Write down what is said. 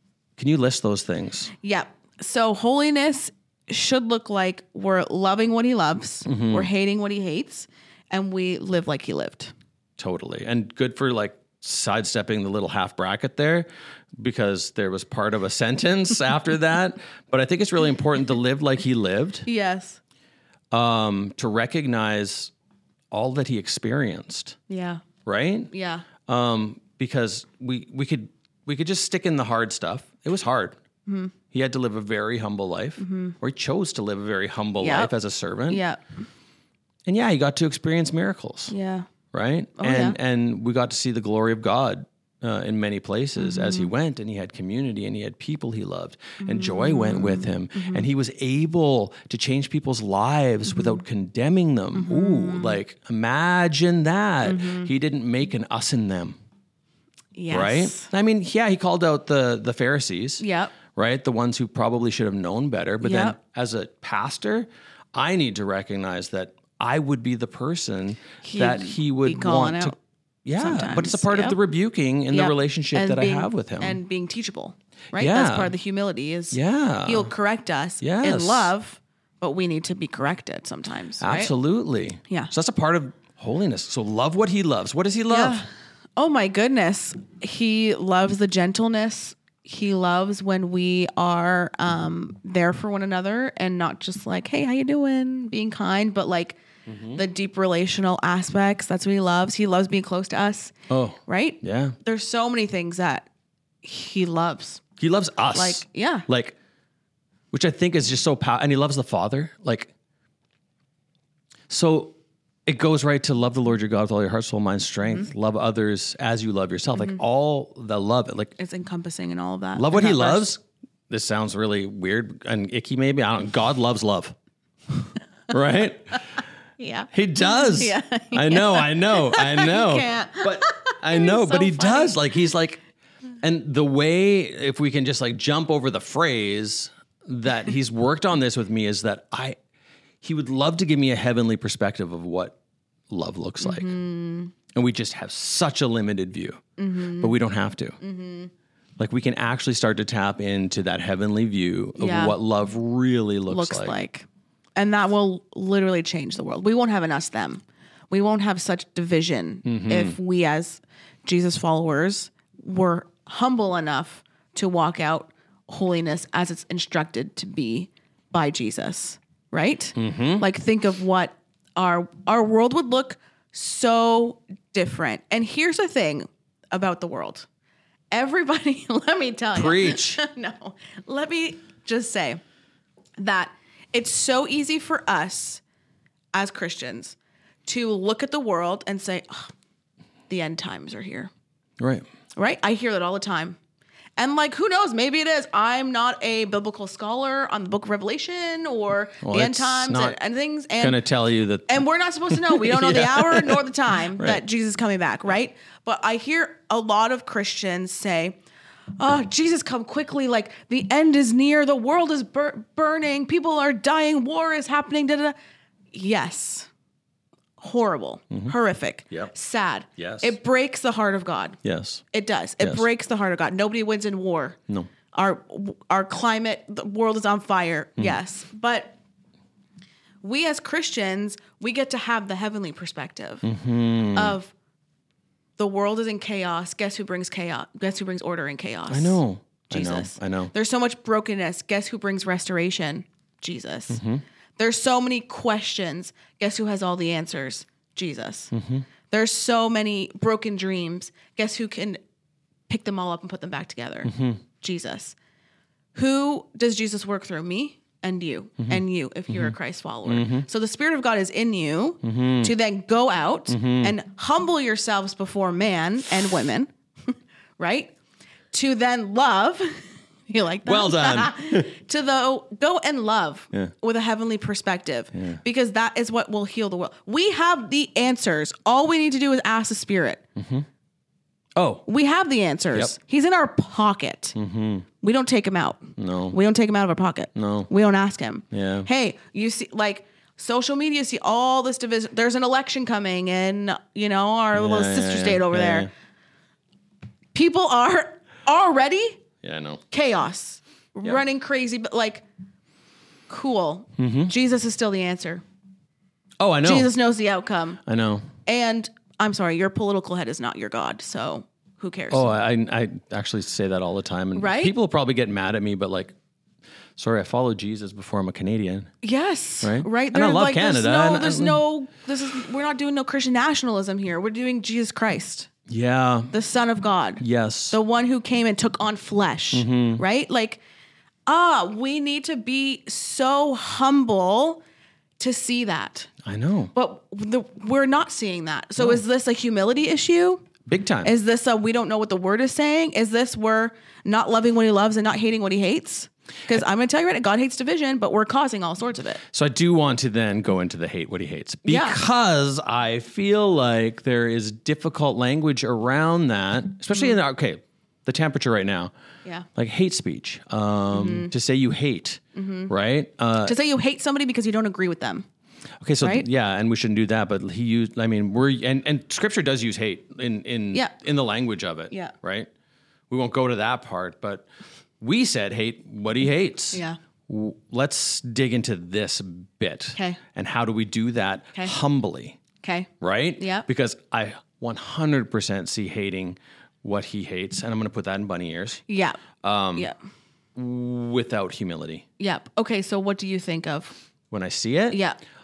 can you list those things? Yep. So holiness should look like we're loving what he loves, Mm-hmm. we're hating what he hates, and we live like he lived. Totally. And good for like sidestepping the little half bracket there because there was part of a sentence after that. But I think it's really important to live like he lived, Yes. um, to recognize all that he experienced, Yeah. right? Yeah. Um, because we we could we could just stick in the hard stuff. It was hard. Mm-hmm. He had to live a very humble life, or he chose to live a very humble Yep. life as a servant. Yeah. And yeah, he got to experience miracles Oh, Yeah. right? and and we got to see the glory of God uh, in many places as Mm-hmm. he went, and he had community, and he had people he loved, and joy went with him, Mm-hmm. and he was able to change people's lives without condemning them. Mm-hmm. Ooh, like imagine that he didn't make an us and them. Yes. right? I mean, yeah, he called out the the Pharisees. Yep. Right? The ones who probably should have known better, but then Yep. as a pastor, I need to recognize that I would be the person He'd that he be would calling want to out yeah, but it's a sometimes. part of Yep. the rebuking in the Yep. relationship And that being- I have with him. and being teachable, right? Yeah. That's part of the humility. Is Yeah. he'll correct us Yes. in love, but we need to be corrected sometimes. right? Absolutely. Yeah. So that's a part of holiness. So love what he loves. What does he love? Yeah. Oh my goodness. He loves the gentleness. He loves when we are um, there for one another and not just like, hey, how you doing? Being kind, but like Mm-hmm. the deep relational aspects. That's what he loves. He loves being close to us, Oh, right? yeah. There's so many things that he loves. He loves us. Like, yeah. like which i think is just so pow- and he loves the father like so it goes right to love the lord your god with all your heart soul mind strength Mm-hmm. love others as you love yourself like all the love like It's encompassing Mm-hmm. and all of that. love in what that he verse. loves this sounds really weird and icky maybe i don't god loves love right Yeah. he does Yeah. i know i know i know can't. but i know but so he funny. does like he's like and the way if we can just like jump over the phrase that he's worked on this with me is that i he would love to give me a heavenly perspective of what love looks like Mm-hmm. and we just have such a limited view but we don't have to Mm-hmm. like we can actually start to tap into that heavenly view of Yeah. what love really looks, looks like. And that will literally change the world. We won't have an us them. We won't have such division if we, as Jesus followers, were humble enough to walk out holiness as it's instructed to be by Jesus, right? Like, think of what our our world would look so different. And here's the thing about the world. Everybody, let me tell you. preach no, let me just say that it's so easy for us as Christians to look at the world and say, "Ugh, the end times are here, right right? I hear that all the time. And like, who knows? Maybe it is. I'm not a biblical scholar on the book of Revelation or Well, the end it's times not and, and things. And gonna tell you that and we're not supposed to know. We don't know the Yeah. hour nor the time Right. that Jesus is coming back, right? But I hear a lot of Christians say, "Oh, Jesus, come quickly! Like the end is near. The world is bur- burning. People are dying. War is happening." Da, da, da. Yes, horrible, horrific, Mm-hmm. Yep. sad. Yes. it breaks the heart of God. yes It does. It Yes. breaks the heart of God. Nobody wins in war. No. Our our climate, the world is on fire. Hmm. Yes, but we as Christians, we get to have the heavenly perspective Mm-hmm. of the world is in chaos. Guess who brings chaos? Guess who brings order in chaos? I know. Jesus. I know. I know. There's so much brokenness. Guess who brings restoration? Jesus. Mm-hmm. There's so many questions. Guess who has all the answers? Jesus. Mm-hmm. There's so many broken dreams. Guess who can pick them all up and put them back together? Mm-hmm. Jesus. Who does Jesus work through? Me and you and you if you're a Christ follower. So the spirit of God is in you to then go out and humble yourselves before man and women, right? To then love you like that? Well done. to the go and love with a heavenly perspective because that is what will heal the world. We have the answers. All we need to do is ask the Spirit. Oh, We have the answers. Yep. Mm-hmm. He's in our pocket. We don't take him out. No. We don't take him out of our pocket. No. We don't ask him. Yeah. Hey, you see, like, social media see all this division. There's an election coming in, you know, our little yeah, sister yeah, state over yeah, there. People are already yeah, I know. chaos, running crazy, but like, cool. Mm-hmm. Jesus is still the answer. Oh, I know. Jesus knows the outcome. I know. And I'm sorry, your political head is not your God. So who cares? Oh, I, I I actually say that all the time, and Right? people probably get mad at me, but like, sorry, I followed Jesus before I'm a Canadian. Yes. Right? Right. And I They're love like, Canada, There's no, and- there's and- no, this is, we're not doing no Christian nationalism here. We're doing Jesus Christ, Yeah. the Son of God. Yes. Mm-hmm. the one who came and took on flesh, right? Like, ah, we need to be so humble to see that. I know. But the, we're not seeing that. So is this a humility issue? Big time. Is this a we don't know what the word is saying? Is this we're not loving what he loves and not hating what he hates? Eh. Because I'm going to tell you right now, God hates division, but we're causing all sorts of it. So I do want to then go into the hate what he hates Yeah. because I feel like there is difficult language around that, especially in okay, the temperature right now. Yeah. Like hate speech, um, Mm-hmm. to say you hate, right? Uh, to say you hate somebody because you don't agree with them. okay, so th- right? yeah, and we shouldn't do that. But he used, I mean, we're and and scripture does use hate in in Yeah. in the language of it, Yeah. right? We won't go to that part, but we said hate what he hates, Yeah. W- Let's dig into this bit. 'Kay. And how do we do that 'Kay. humbly, Okay. right? Yeah. Because I 100% see hating what he hates, and I'm going to put that in bunny ears Yeah. Um, yeah. without humility. Yep. Okay. So what do you think of? When I see it, Yeah.